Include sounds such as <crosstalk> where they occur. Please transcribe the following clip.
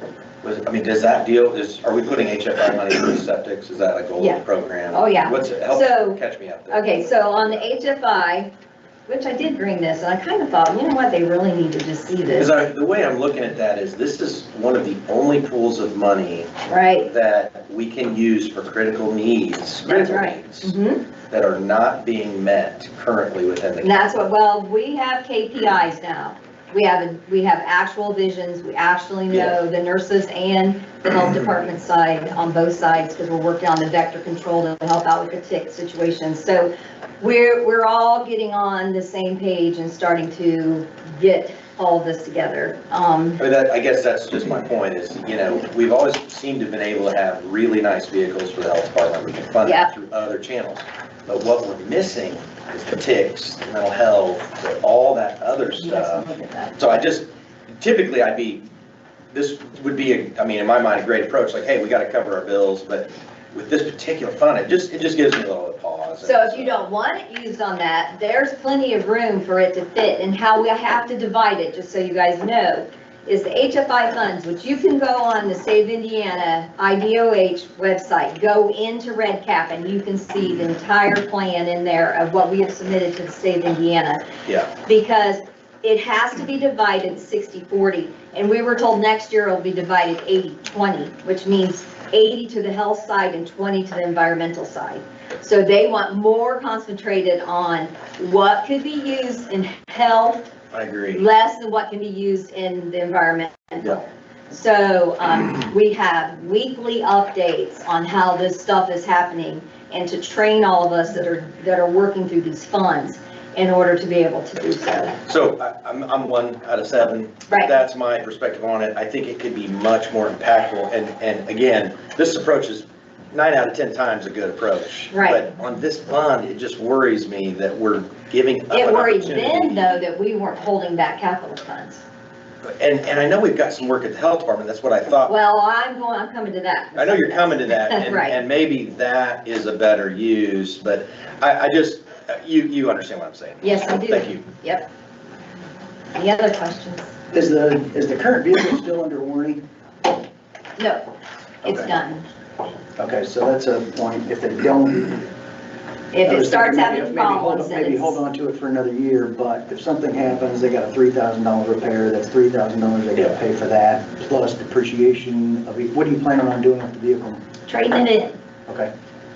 was, I mean, does that deal, is, are we putting HFI money into septics? Is that like a Yeah. old program? Oh, yeah. What's, it? So- help, catch me up there. Okay, so on the HFI, which I did bring this, and I kind of thought, you know what, they really need to just see Because this, I, the way I'm looking at that is this is one of the only pools of money right? that we can use for critical needs, That's critical right. needs Mhm. that are not being met currently within And the. that's what, well, we have KPIs now. We have, we have actual visions, we actually know the nurses and the health department side on both sides, because we're working on the vector control to help out with the tick situation. So we're, we're all getting on the same page and starting to get all of this together. Um, I mean, that, I guess that's just my point is, you know, we've always seemed to have been able to have really nice vehicles for the health department. We can fund Yeah. it through other channels. But what we're missing is the ticks, the mental health, the- all that other you guys stuff. can look at that. So I just, typically I'd be, this would be, a- I mean, in my mind, a great approach, like, hey, we gotta cover our bills, but with this particular fund, it just, it just gives me a little pause. So if you don't want it used on that, there's plenty of room for it to fit, and how we have to divide it, just so you guys know, is the HFI funds, which you can go on the Save Indiana IDOH website, go into Red Cap, and you can see the entire plan in there of what we have submitted to the Save Indiana. Yeah. Because it has to be divided 60/40, and we were told next year it'll be divided 80/20, which means 80 to the health side and 20 to the environmental side. So they want more concentrated on what could be used in health, I agree. less than what can be used in the Yeah. environmental. So, um, we have weekly updates on how this stuff is happening and to train all of us that are, that are working through these funds in order to be able to do so. So I- I'm, I'm one out of seven. Right, That's my perspective on it. I think it could be much more impactful. And, and again, this approach is nine out of 10 times a good approach. Right. But on this bond, it just worries me that we're giving up it an worried opportunity. them though that we weren't holding back capital funds. And, and I know we've got some work at the health department. That's what I thought. Well, I'm going, I'm coming to that. I know you're coming to <laughs> that, and, Right. and maybe that is a better use, but I, I just, you, you understand what I'm saying. Yes, I do. Thank you. Yep. Any other questions? Is the, is the current vehicle still under warranty? No, it's Okay. done. Okay, so that's a point, if they don't. If I it was starts thinking maybe- having maybe hold- problems, then Maybe hold it's, on to it for another year, but if something happens, they got a three thousand dollar repair, that's three thousand dollars they gotta pay for that, plus depreciation of, it. what are you planning on doing with the vehicle? trading it in, Okay,